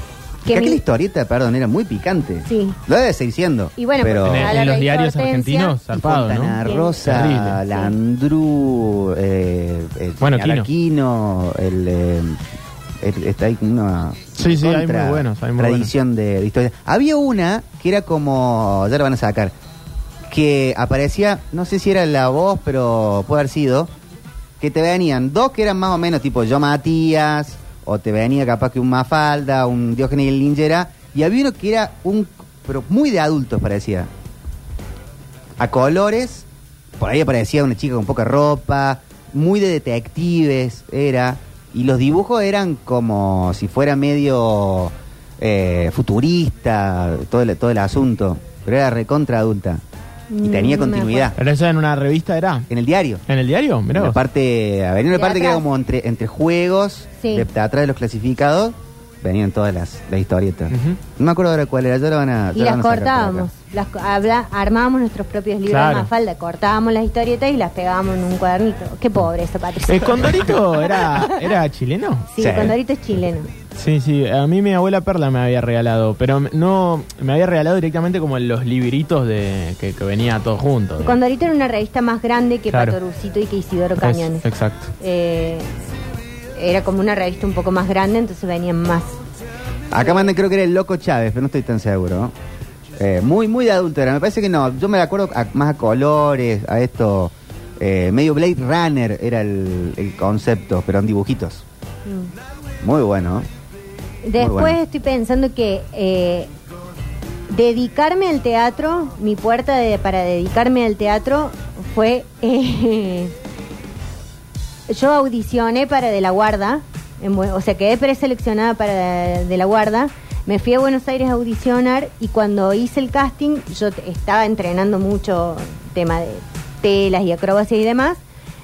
Que mi- aquella historieta, perdón, era muy picante. Sí. Lo debe seguir siendo. Y bueno, Oh. pero... porque- En, en la los ley diarios Hortensia argentinos, y Y zarpado, Fontana ¿no? Bien. Rosa, Terrible. Landru, eh, eh, Bueno, Alarquino, el, eh, el- está ahí una Sí, sí, hay muy contra- buenos, hay muy tradición De, de historia. Había una que era como, ya la van a sacar, que aparecía, no sé si era la voz, pero puede haber sido, que te venían dos que eran más o menos tipo yo Matías, o te venía capaz que un Mafalda, un Diógenes Lingera, y había uno que era un, pero muy de adultos parecía, a colores, por ahí aparecía una chica con poca ropa, muy de detectives era, y los dibujos eran como si fuera medio eh, futurista, todo el, todo el asunto, pero era recontra adulta, y Mm, tenía no me continuidad, Pero eso en una revista era. en el diario. ¿En el diario? Mirá En la vos. parte, había una De parte que era atrás. como entre, entre juegos, Sí. de, de atrás de los clasificados, venían todas las, las historietas. Ujú. No me acuerdo ahora cuál era, ya la van a... Y ya la van las a sacar por acá. cortábamos, las, co- habla- armábamos nuestros propios libros Claro. de mafalda, cortábamos las historietas y las pegábamos en un cuadernito. Qué pobre esa Patricia. ¿El Condorito era, era chileno? Sí, Sí. el Condorito es chileno. Sí, sí, a mí mi abuela Perla me había regalado, pero m- no, me había regalado directamente como los libritos de que, que venía todo junto. El ¿no? Condorito era una revista más grande que Claro. Patorucito y que Isidoro Es- Cañones. exacto. Eh, era como una revista un poco más grande, entonces venían más. Acá mandan, creo que era el Loco Chávez, pero no estoy tan seguro. Eh, muy, muy de adulto era. Me parece que no. Yo me la acuerdo a- más a colores, a esto. eh, medio Blade Runner era el, el concepto, pero en dibujitos. Mm. Muy bueno. ¿eh? Después bueno. estoy pensando que eh, dedicarme al teatro, mi puerta de- para dedicarme al teatro fue... eh, yo audicioné para De la Guarda, en Bue- o sea, quedé preseleccionada para De, de la Guarda. Me fui a Buenos Aires a audicionar y cuando hice el casting, yo t- estaba entrenando mucho tema de telas y acrobacias y demás.